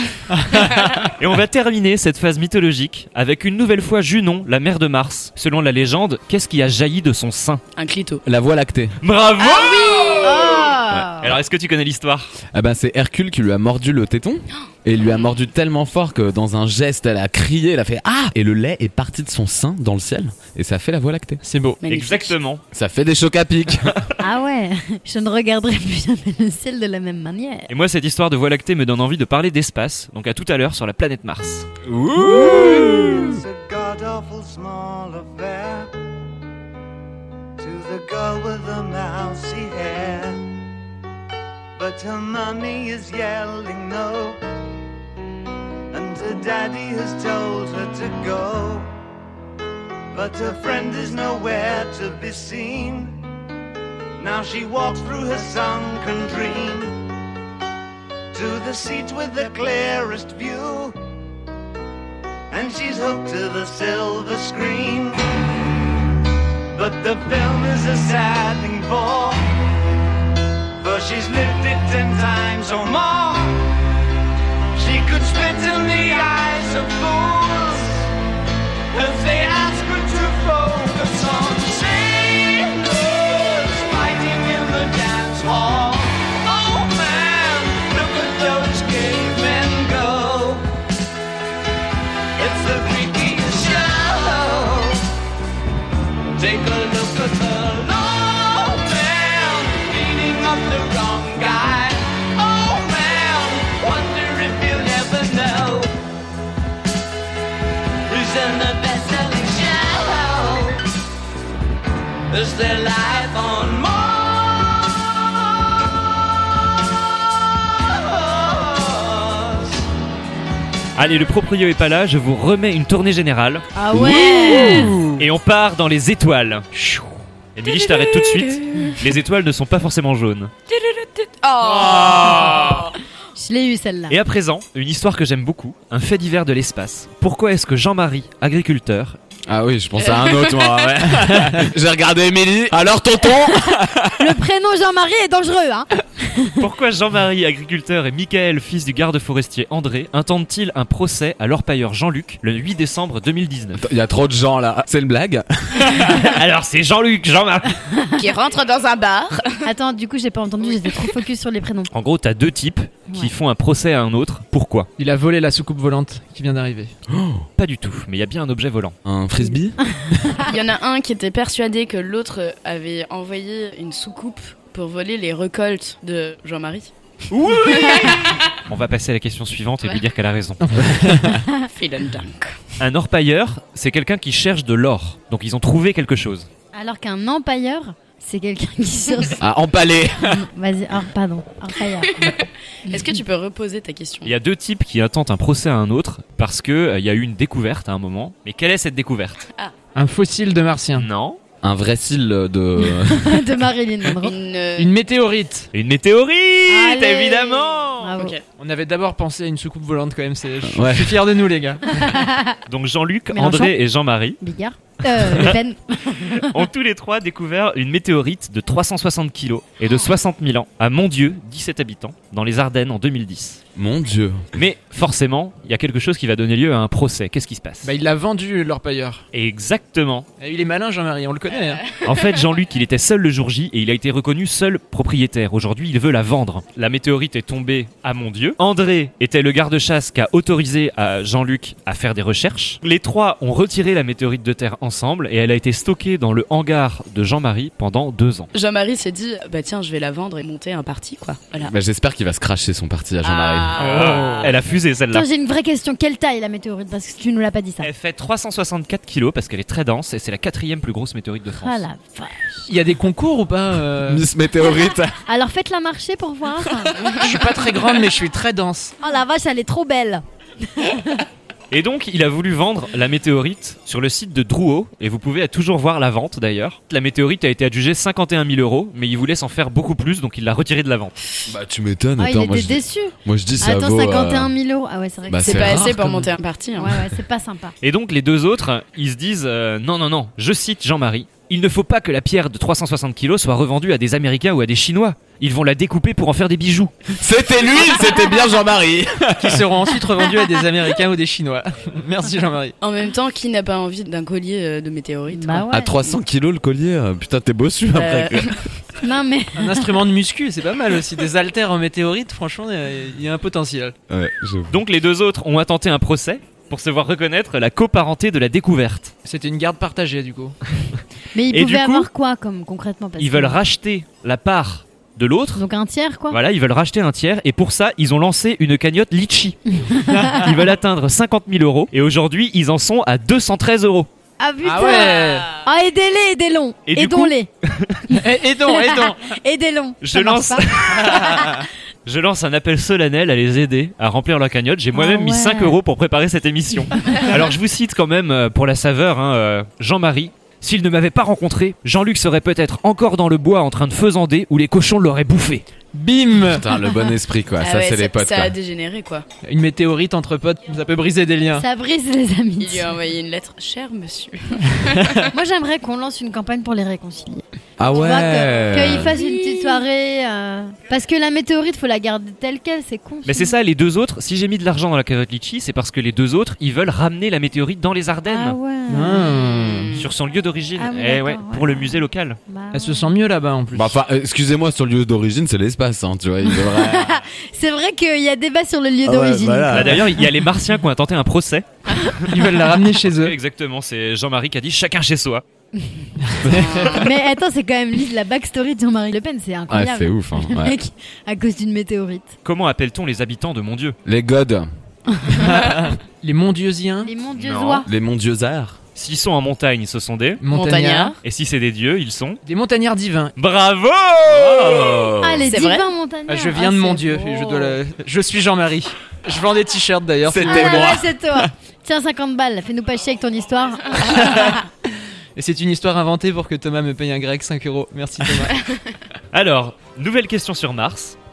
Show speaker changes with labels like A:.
A: Et on va terminer cette phase mythologique avec une nouvelle fois Junon, la mère de Mars. Selon la légende, qu'est-ce qui a jailli de son sein
B: Un clito.
C: La voie lactée.
A: Bravo
D: Oh
A: Alors est-ce que tu connais l'histoire
C: Ah ben c'est Hercule qui lui a mordu le téton et il lui a mordu tellement fort que dans un geste elle a crié, elle a fait ah et le lait est parti de son sein dans le ciel et ça fait la voie lactée.
A: C'est beau.
B: Magnifique.
A: Exactement.
C: Ça fait des chocs à pic.
D: Ah ouais, je ne regarderai plus jamais le ciel de la même manière.
A: Et moi cette histoire de Voie lactée me donne envie de parler d'espace, donc à tout à l'heure sur la planète Mars.
E: It's a god awful small affair to the girl with the mousy hair. But her mommy is yelling no, and her daddy has told her to go. But her friend is nowhere to be seen. Now she walks through her sunken dream to the seat with the clearest view and she's hooked to the silver screen. But the film is a sad thing for, for she's lived it ten times or more. She could spit in the eyes of fools as they ask her to focus on sailors fighting in the dance hall. Oh man, look at those cavemen go. It's the freakiest show. Take a look at the old man beating up the wrong guy. Oh man, wonder if you'll ever know who's in the best-selling show. Is their life on Mars?
A: Allez, le proprio est pas là, je vous remets une tournée générale
D: Ah ouais
A: et on part dans les étoiles. Chou. Emily, je t'arrête tout de suite. Les étoiles ne sont pas forcément jaunes.
B: Oh,
D: Je l'ai eu celle-là.
A: Et à présent, une histoire que j'aime beaucoup, un fait divers de l'espace. Pourquoi est-ce que Jean-Marie, agriculteur,
C: Ah oui, je pensais à un autre moi. ouais. J'ai regardé Émilie. Alors tonton
D: Le prénom Jean-Marie est dangereux, hein
A: Pourquoi Jean-Marie, agriculteur, et Michael, fils du garde forestier André, intentent-ils un procès à l'orpailleur Jean-Luc le 8 décembre 2019
C: Il y a trop de gens là. C'est une blague.
A: Alors c'est Jean-Luc, Jean-Marie
B: Qui rentre dans un bar.
D: Attends, du coup, j'ai pas entendu, j'étais trop focus sur les prénoms.
A: En gros, t'as deux types qui
D: Ouais.
A: font un procès à un autre. Pourquoi
F: Il a volé la soucoupe volante qui vient d'arriver.
A: Pas du tout, mais il y a bien un objet volant.
C: Un frisbee
B: Il y en a un qui était persuadé que l'autre avait envoyé une soucoupe pour voler les récoltes de Jean-Marie.
A: On va passer à la question suivante et lui
B: Ouais.
A: dire qu'elle a raison.
B: Vielen Dank.
A: Un orpailleur, c'est quelqu'un qui cherche de l'or. Donc ils ont trouvé quelque chose.
D: Alors qu'un empailleur, c'est quelqu'un qui cherche.
C: à empaler.
D: Vas-y, or, pardon, empailleur.
B: Est-ce que tu peux reposer ta question
A: Il y a deux types qui intentent un procès à un autre parce que euh, il y a eu une découverte à un moment. Mais quelle est cette découverte
F: Un fossile de martien.
A: Non.
C: Un vrai cil de.
D: De Marilyn Monroe.
B: Une, euh,
F: Une météorite.
A: Une météorite,
D: Allez.
A: évidemment
D: Bravo.
B: Ok.
F: On avait d'abord pensé à une soucoupe volante quand même. C'est... Je
C: Ouais.
F: je suis fier de nous les gars.
A: Donc Jean-Luc,
D: Mélenchon.
A: André et Jean-Marie
D: Bigard. Euh, Le Pen.
A: ont tous les trois découvert une météorite de 360 kg et de 60 000 ans à Mondieu, 17 habitants, dans les Ardennes en 2010.
C: Mon dieu.
A: Mais forcément, il y a quelque chose qui va donner lieu à un procès. Qu'est-ce qui se passe
F: Bah, il l'a vendu l'orpailleur.
A: Exactement.
F: Eh, Il est malin Jean-Marie, on le connaît. hein.
A: En fait, Jean-Luc, il était seul le jour J et il a été reconnu seul propriétaire. Aujourd'hui, il veut la vendre. La météorite est tombée à Mondieu. André était le garde-chasse qui a autorisé à Jean-Luc à faire des recherches. Les trois ont retiré la météorite de terre ensemble et elle a été stockée dans le hangar de Jean-Marie pendant deux ans.
B: Jean-Marie s'est dit, bah tiens, je vais la vendre et monter un parti, quoi. Voilà.
C: Bah, J'espère qu'il va se cracher son parti à Jean-Marie.
B: Ah.
A: Elle a fusé celle-là.
D: Attends, j'ai une vraie question. Quelle taille la météorite Parce que tu nous l'as pas dit ça.
A: Elle fait 364 kilos parce qu'elle est très dense et c'est la quatrième plus grosse météorite de France.
D: Ah la vache.
F: Il y a des concours ou pas euh,
C: Ah. Miss météorite.
D: Alors faites-la marcher pour voir.
F: Je suis pas très grande mais je suis très dense.
D: Oh la vache, elle est trop belle.
A: Et donc, il a voulu vendre la météorite sur le site de Drouot et vous pouvez toujours voir la vente d'ailleurs. La météorite a été adjugée 51 000 euros, mais il voulait s'en faire beaucoup plus donc il l'a retirée de la vente.
C: Bah tu m'étonnes.
D: Ah, il
C: Attends, moi
D: était
C: je,
D: déçu.
C: moi je dis ça
D: Attends,
C: vaut. euh,
D: 51 000 euros. Ah ouais, c'est vrai que
C: bah,
D: c'est-
B: C'est pas
C: rare,
B: assez pour
C: quand
B: monter un parti. hein.
D: Ouais, ouais, c'est pas sympa.
A: Et donc, les deux autres, ils se disent euh, non, non, non, je cite Jean-Marie. Il ne faut pas que la pierre de 360 kilos soit revendue à des Américains ou à des Chinois. Ils vont la découper pour en faire des bijoux.
C: C'était lui, c'était bien Jean-Marie.
F: qui seront ensuite revendus à des Américains ou des Chinois. Merci Jean-Marie.
B: En même temps, qui n'a pas envie d'un collier euh, de météorites
D: Bah
B: quoi
D: ouais.
C: À 300 kilos le collier, euh, putain t'es bossu après.
B: Euh,
D: Non, mais
F: Un instrument de muscu, c'est pas mal aussi. Des haltères en météorite, franchement, euh, il y a un potentiel.
C: Ouais, j'avoue.
A: Donc les deux autres ont intenté un procès pour se voir reconnaître la coparenté de la découverte.
F: C'était une garde partagée du coup.
D: mais
A: Et
D: ils pouvaient
A: du coup,
D: avoir quoi comme concrètement parce
A: Ils
D: que-
A: veulent racheter la part de l'autre.
D: donc un tiers quoi.
A: Voilà, ils veulent racheter un tiers et pour ça, ils ont lancé une cagnotte Litchi. ils veulent atteindre 50 000 euros et aujourd'hui, ils en sont à 213 euros.
D: Ah putain.
F: Ah ouais
D: Ah, aidez-les, aidez-les.
A: Et du
D: Aidons-les.
F: Et, et donc, et donc.
D: Aidez-les.
A: Je
D: Ça marche
A: lance-
D: pas.
A: Je lance un appel solennel à les aider à remplir leur cagnotte. J'ai moi-même
D: Ah
A: mis
D: ouais.
A: 5 euros pour préparer cette émission. Alors je vous cite quand même euh, pour la saveur, hein, euh, Jean-Marie. S'il ne m'avait pas rencontré, Jean-Luc serait peut-être encore dans le bois en train de faisander où les cochons l'auraient bouffé.
F: Bim
C: Putain le bon esprit quoi,
B: ah
C: Bah, ça
B: ouais,
C: c'est les potes
B: Ça a
C: quoi.
B: dégénéré quoi.
F: Une météorite entre potes, ça peut briser des liens.
D: Ça brise les
B: Il
D: amis.
B: lui a envoyé une lettre. Cher monsieur.
D: Moi, j'aimerais qu'on lance une campagne pour les réconcilier.
C: Ah
D: Tu vois, que- Qu'ils
C: ouais.
D: fassent une petite soirée. euh, Parce que la météorite, faut la garder telle qu'elle, c'est con.
A: Mais c'est
D: sinon.
A: ça, les deux autres, si j'ai mis de l'argent dans la cagnotte Litchi, c'est parce que les deux autres, ils veulent ramener la météorite dans les
D: Ah
A: Ardennes.
D: ouais.
C: Hein
F: Hmm.
A: Sur son lieu d'origine,
D: Ah oui,
A: Eh
D: d'accord,
A: ouais,
D: ouais.
A: pour le musée local.
D: Bah,
F: Elle se sent mieux là-bas en plus.
C: Bah, enfin, euh, excusez-moi, sur le lieu d'origine, c'est l'espace, hein, tu vois. il devrait-
D: C'est vrai qu'il y a débat sur le lieu
C: Ah ouais,
D: d'origine.
C: voilà.
A: Bah, D'ailleurs, il y a les Martiens qui ont tenté un procès.
F: Ils veulent la ramener chez eux.
A: Exactement, c'est Jean-Marie qui a dit chacun chez soi.
D: Mais attends, c'est quand même lit de la backstory de Jean-Marie Le Pen, c'est
C: Ah,
D: incroyable.
C: c'est ouf, hein,
D: Le
C: ouais.
D: mec, à cause d'une météorite.
A: Comment appelle-t-on les habitants de mon Dieu
C: Les godes,
F: Les Mondieusiens,
D: Les mon dieu
A: Non.
C: les mondieuxards.
A: S'ils sont en montagne, ce sont des.
F: montagnards,
A: Et si c'est des dieux, ils sont.
F: des montagnards divins.
A: Bravo
D: Ah, les
B: C'est vrai
D: divins montagnards.
F: Ah, je viens de
B: c'est
F: mon Dieu,
B: beau.
F: et je dois le- je suis Jean-Marie. Je vends des t-shirts d'ailleurs.
D: Ah,
C: C'était
D: ouais,
C: moi.
D: c'est toi. Tiens, 50 balles, fais-nous pas chier avec ton histoire.
F: Et c'est une histoire inventée pour que Thomas me paye un grec 5 euros. Merci Thomas.
A: Alors, nouvelle question sur Mars.